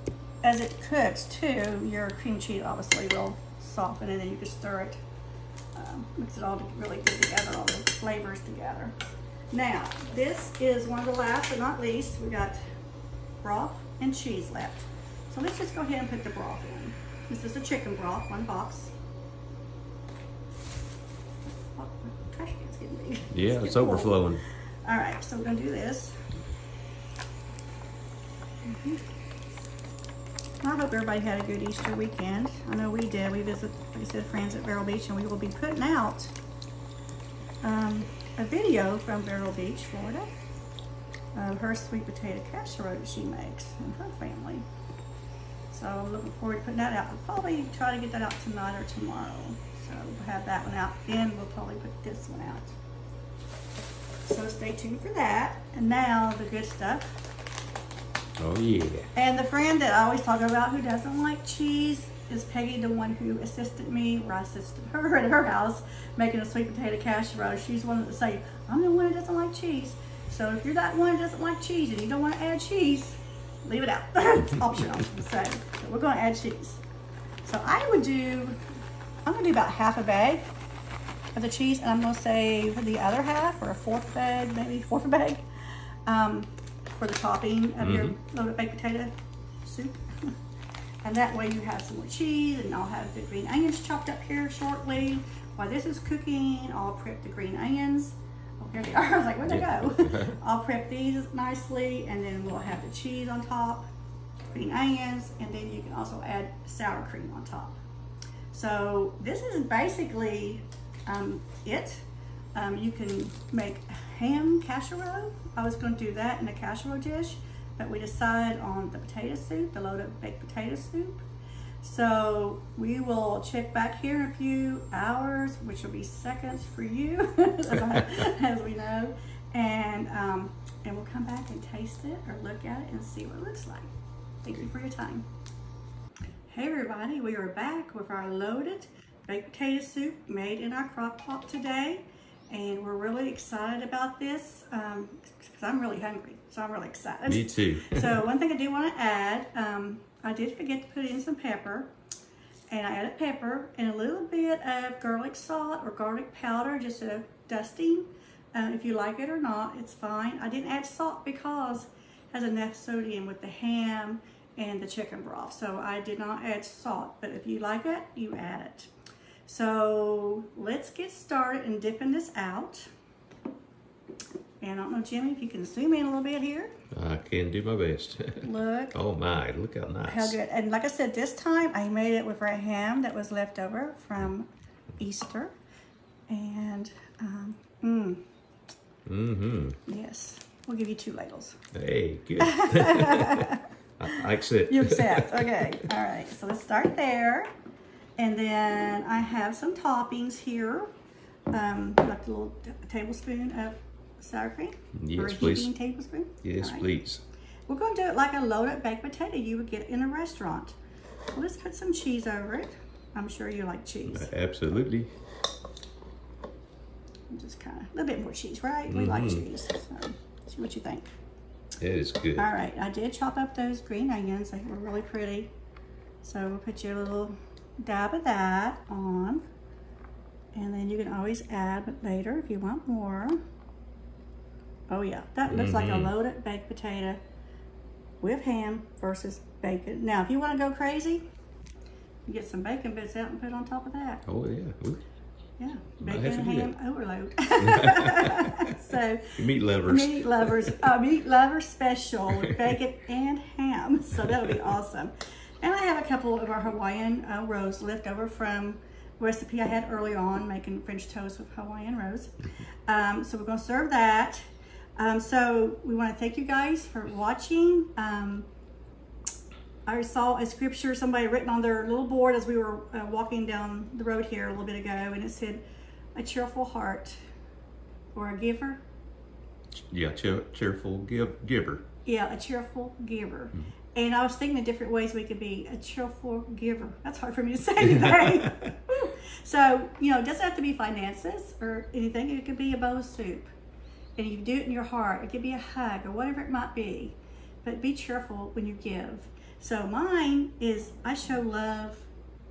as it cooks too, your cream cheese obviously will soften and then you can stir it. Um, mix it all really good together, all the flavors together. Now, this is one of the last but not least. We got broth and cheese left. So let's just go ahead and put the broth in. This is a chicken broth, one box. Oh, my trash can's getting big. Yeah, it's full. overflowing. All right, so we're gonna do this. Mhm. I hope everybody had a good Easter weekend. I know we did. We visit, like I said, friends at Vero Beach, and we will be putting out um, a video from Vero Beach, Florida, of her sweet potato casserole that she makes and her family. So I'm looking forward to putting that out. We'll probably try to get that out tonight or tomorrow. So we'll have that one out. Then we'll probably put this one out. So stay tuned for that. And now the good stuff. Oh yeah. And the friend that I always talk about who doesn't like cheese is Peggy, the one who assisted me, or I assisted her at her house making a sweet potato casserole. She's one that say, I'm the one who doesn't like cheese. So if you're that one who doesn't like cheese and you don't want to add cheese, leave it out. Optional. So we're going to add cheese. So I would do, I'm going to do about half a bag of the cheese, and I'm going to save the other half, or a fourth bag, maybe fourth bag, um, for the topping of your Mhm. loaded baked potato soup. and that way you have some more cheese, and I'll have the green onions chopped up here shortly. While this is cooking, I'll prep the green onions. Oh, here they are. I was like, where'd they go? I'll prep these nicely, and then we'll have the cheese on top, green onions, and then you can also add sour cream on top. So this is basically um, it. Um, you can make ham casserole. I was going to do that in a casserole dish, but we decided on the potato soup, the loaded baked potato soup. So we will check back here in a few hours, which will be seconds for you, as we know, and um, and we'll come back and taste it or look at it and see what it looks like. Thank you for your time. Hey everybody, we are back with our loaded baked potato soup made in our crock pot today. And we're really excited about this because I'm really hungry, so I'm really excited. Me too. so one thing I do want to add, um, I did forget to put in some pepper. And I added pepper and a little bit of garlic salt or garlic powder, just a dusting. Um, if you like it or not, it's fine. I didn't add salt because it has enough sodium with the ham and the chicken broth. So I did not add salt, but if you like it, you add it. So let's get started and dipping this out. And I don't know, Jimmy, if you can zoom in a little bit here. I can do my best. Look oh my, look how nice. how good. And like I said, this time I made it with red ham that was left over from Easter. And, um, mm, Mm-hmm. yes, we'll give you two ladles. Hey, good. I, accept. You accept. Okay. All right. So let's start there. And then I have some toppings here. Um, like a little tablespoon of sour cream. Yes, or a please. tablespoon. yes, right. please. We're going to do it like a loaded baked potato you would get in a restaurant. So let's put some cheese over it. I'm sure you like cheese. Absolutely. Just kind of a little bit more cheese, right? We like Mhm. cheese. So see what you think. It is good. All right, I did chop up those green onions. They were really pretty. So we'll put your little dab of that on. And then you can always add later if you want more. Oh yeah, that looks like a Mhm. loaded baked potato with ham versus bacon. Now, if you want to go crazy, you get some bacon bits out and put on top of that. Oh yeah. Ooh. Yeah, bacon ham overload. so Meat lovers. meat lovers, uh, meat lover special with bacon and ham. So that'll be awesome. And I have a couple of our Hawaiian uh, rolls left over from recipe I had early on, making French toast with Hawaiian rose. Um, so we're gonna serve that. Um, so we wanna thank you guys for watching. Um, I saw a scripture somebody written on their little board as we were uh, walking down the road here a little bit ago, and it said, "A cheerful heart or a giver. Yeah, cheer, cheerful give, giver. Yeah, a cheerful giver. And I was thinking of different ways we could be a cheerful giver. That's hard for me to say today. so, you know, it doesn't have to be finances or anything. It could be a bowl of soup. And you do it in your heart. It could be a hug or whatever it might be. But be cheerful when you give. So mine is I show love